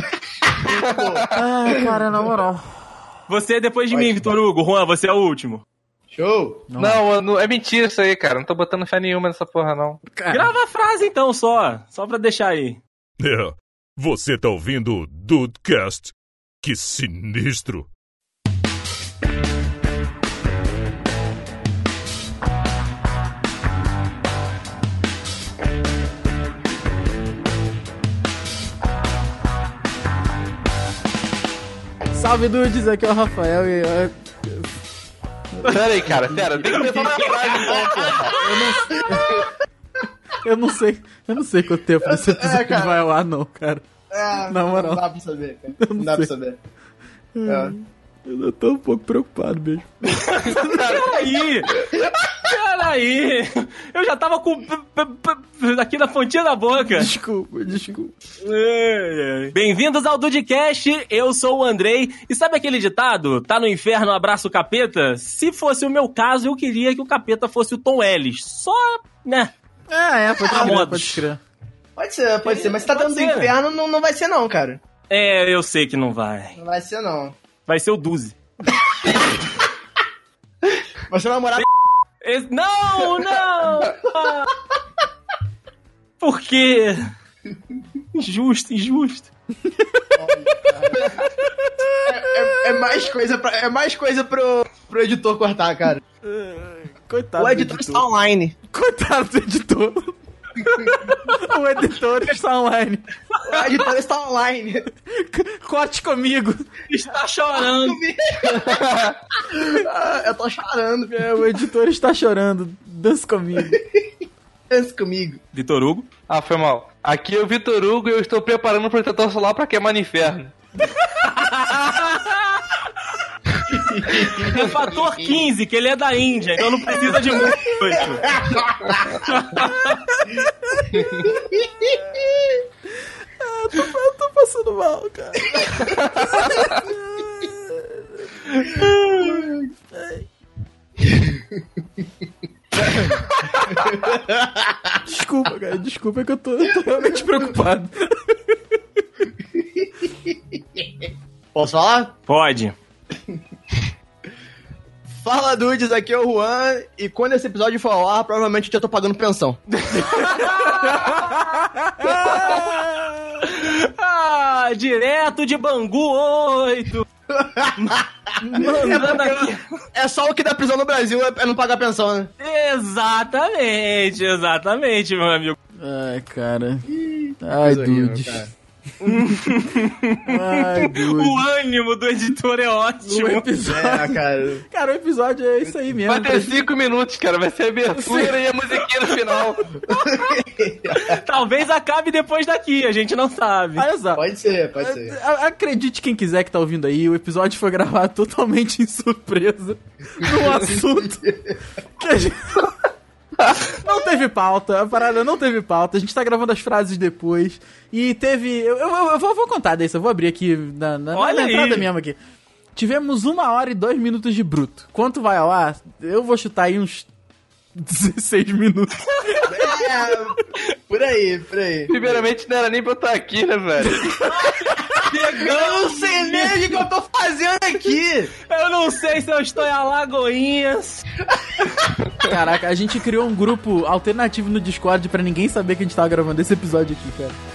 Ai, cara, na moral. Você é depois de Vai, mim, Vitor Hugo. Juan, você é o último. Show! Não. Não, eu não- é mentira isso aí, cara. Não tô botando fé nenhuma nessa porra, não. Cara, Grava a frase então, só. Só pra deixar aí. É, você tá ouvindo o Dudecast? Que sinistro! salve dudes, aqui é o Rafael e. Eu, Pera aí, cara, pera. Tem que pensar na frase, então, porra. eu não sei. Eu não sei quanto tempo desse É, episódio cara. vai ao ar, não, cara. Ah, Na moral. Não dá pra saber, cara. Não, dá pra saber. É. Eu tô um pouco preocupado mesmo. Peraí! Peraí! Eu já tava com. p- p- p- aqui na pontinha da boca. Desculpa, desculpa. Ai, ai. Bem-vindos ao Dudcast, eu sou o Andrei. E sabe aquele ditado? Tá no inferno, abraça o capeta? Se fosse o meu caso, eu queria que o capeta fosse o Tom Ellis. Só, né? É, é, pode Ah, crer, modos. pode crer. Pode ser, pode ser. Mas se tá Pode dando do ser. inferno, não, não vai ser não, cara. É, eu sei que não vai. Não vai ser não. Vai ser o Duzi. Vai ser namorado. Esse- Não, não! Ah. Por quê? Injusto, injusto. É, é mais coisa, pra, é mais coisa pro, pro editor cortar, cara. Coitado o editor, está online. Coitado do editor. o editor está online. O editor está online. C- Corte comigo. Está chorando. Ah, Eu tô chorando. É, o editor está chorando. Dança comigo. Pensa comigo. Vitor Hugo. Ah, foi mal. Aqui é o Vitor Hugo e eu estou preparando um protetor solar pra queimar no inferno. É fator 15, que ele é da Índia, então não precisa de muito. Eu É, tô passando mal, cara. Desculpa, cara. Desculpa é que eu tô, eu tô realmente preocupado. Posso falar? Pode. Fala, dudes. Aqui é o Juan. E quando esse episódio for ao ar, provavelmente eu já tô pagando pensão. Ah, direto de Bangu 8. Mandando aqui. É só o que dá prisão no Brasil é é não pagar pensão, né? Exatamente, exatamente, meu amigo. Ai, cara. Ai, dudes. Ai, O dudes. ânimo do editor é O ótimo. episódio... É, cara. Cara, o episódio é isso aí mesmo. Vai ter cinco minutos, cara. Vai ser a abertura e a musiquinha no final. Talvez acabe depois daqui, a gente não sabe. Olha só. Pode ser, pode ser. É, A- Acredite quem quiser que tá ouvindo aí, o episódio foi gravado totalmente em surpresa num assunto que a gente. Não teve pauta, a parada não teve pauta, a gente tá gravando as frases depois. E teve. Eu, eu- eu vou, vou contar desse, eu vou abrir aqui na, na, na Olha aí. entrada mesmo aqui. Tivemos uma hora e dois minutos de bruto. Quanto vai ao ar? Eu vou chutar aí uns 16 minutos. É, por aí, por aí. Primeiramente, não era nem pra eu estar aqui, né, velho? Eu não sei nem o que que eu tô fazendo aqui. Eu não sei se eu estou em Alagoinhas. Caraca, a gente criou um grupo alternativo no Discord pra ninguém saber que a gente tava gravando esse episódio aqui, cara.